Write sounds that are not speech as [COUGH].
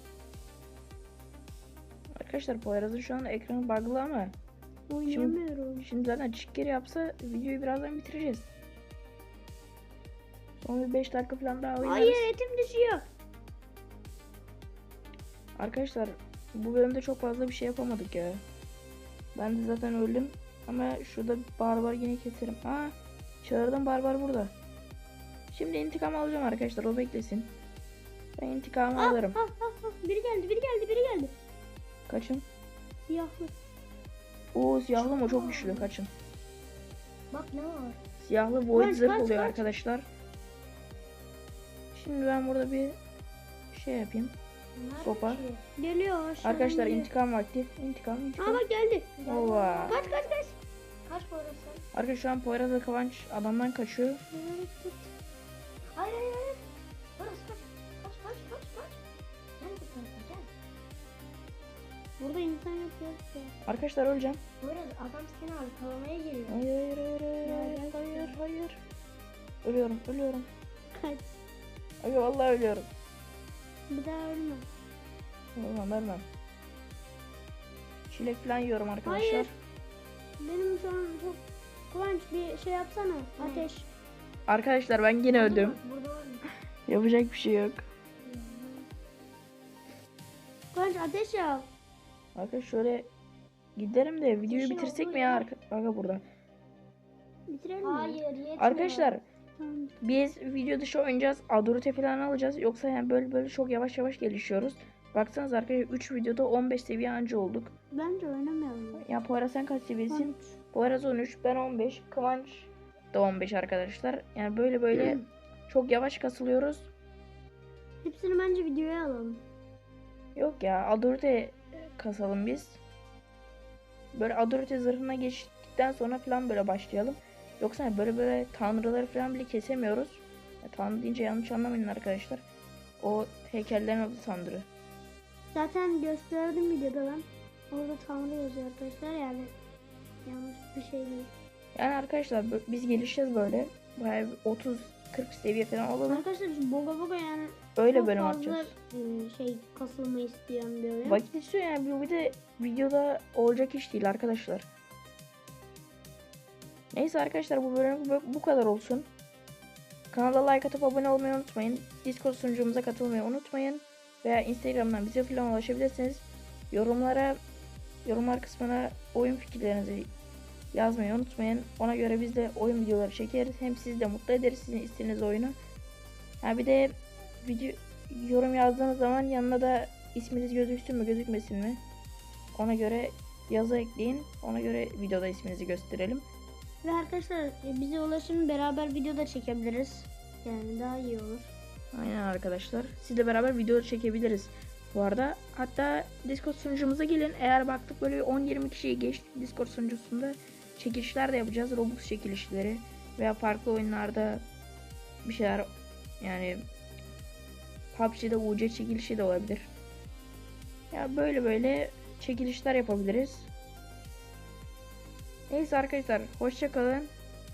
Arkadaşlar Poyraz'ın şu an ekranı bug'lı ama Oynayamıyorum. şimdi zaten çık yapsa videoyu birazdan bitireceğiz. Son bir 5 dakika falan daha oynarız. Hayır etim düşüyor. Arkadaşlar bu bölümde çok fazla bir şey yapamadık ya. Ben de zaten öldüm. Ama şurada barbar yine keserim. Aa çağırdım barbar burada. Şimdi intikam alacağım arkadaşlar o beklesin. Ben intikamı Ah, alırım. ah, ah, ah. Biri geldi biri geldi biri geldi. Kaçın. Siyahlı. Oo siyahlı mı çok güçlü kaçın. Bak ne var? Siyahlı void Kaç, zırh kaç, oluyor kaç. arkadaşlar. Şimdi ben burada bir şey yapayım. Nerede Sopa. Geliyor aşağı. Arkadaşlar intikam vakti. İntikam Aa intikam. bak geldi. Ova. Kaç kaç kaç. Kaç parası? Arkadaşlar şu an Poyraz ve Kıvanç adamdan kaçıyor. Burada insan yok ya. Arkadaşlar öleceğim. Böyle adam seni arkalamaya geliyor. Hayır hayır hayır hayır gel, hayır hayır. Ölüyorum ölüyorum. Kaç. Aga vallahi ölüyorum. Bir daha ölme. Ölmem ölmem. Çilek falan yiyorum arkadaşlar. Hayır. Benim şu an çok Kıvanç bir şey yapsana. Ateş. Arkadaşlar ben yine öldüm. Burada var? Yapacak bir şey yok. Kıvanç ateş yap. Arkadaşlar şöyle giderim de videoyu Ateşin bitirsek mi ya arka, burada. Bitirelim mi? Hayır yetmiyor. Arkadaşlar Tamam. biz video dışı oynayacağız. Adorite falan alacağız. Yoksa yani böyle böyle çok yavaş yavaş gelişiyoruz. Baksanız arkadaşlar 3 videoda 15 seviye anca olduk. Bence oynamayalım. Ya Poyraz sen kaç seviyesin? 13. Poyraz 13, ben 15, Kıvanç da 15 arkadaşlar. Yani böyle böyle [CLEARS THROAT] çok yavaş kasılıyoruz. Hepsini bence videoya alalım. Yok ya Adorite kasalım biz. Böyle Adorite zırhına geçtikten sonra falan böyle başlayalım. Yoksa hani böyle böyle tanrıları falan bile kesemiyoruz. Ya, tanrı deyince yanlış anlamayın arkadaşlar. O heykellerin adı tanrı. Zaten gösterdim videoda ben. Orada Tanrı yazıyor arkadaşlar yani. Yanlış bir şey değil. Yani arkadaşlar biz gelişeceğiz böyle. Bayağı 30-40 seviye falan olalım. Arkadaşlar biz boga boga yani Öyle çok bölüm fazla atacağız. e, şey kasılma isteyen bir oyun. Vakit istiyor yani bu bir de videoda olacak iş değil arkadaşlar. Neyse arkadaşlar bu bölüm bu- bu kadar olsun. Kanala like atıp abone olmayı unutmayın. Discord sunucumuza katılmayı unutmayın. Veya Instagram'dan bize falan ulaşabilirsiniz. Yorumlara yorumlar kısmına oyun fikirlerinizi yazmayı unutmayın. Ona göre biz de oyun videoları çekeriz. Hem sizi de mutlu ederiz sizin istediğiniz oyunu. Ha bir de video yorum yazdığınız zaman yanına da isminiz gözüksün mü gözükmesin mi? Ona göre yazı ekleyin. Ona göre videoda isminizi gösterelim. Ve arkadaşlar e, bize ulaşın beraber video da çekebiliriz. Yani daha iyi olur. Aynen arkadaşlar. Sizle beraber video çekebiliriz. Bu arada hatta Discord sunucumuza gelin. Eğer baktık böyle 10-20 kişiyi geçti Discord sunucusunda çekilişler de yapacağız. Robux çekilişleri veya farklı oyunlarda bir şeyler yani PUBG'de UC çekilişi de olabilir. Ya böyle böyle çekilişler yapabiliriz. Neyse arkadaşlar hoşça kalın.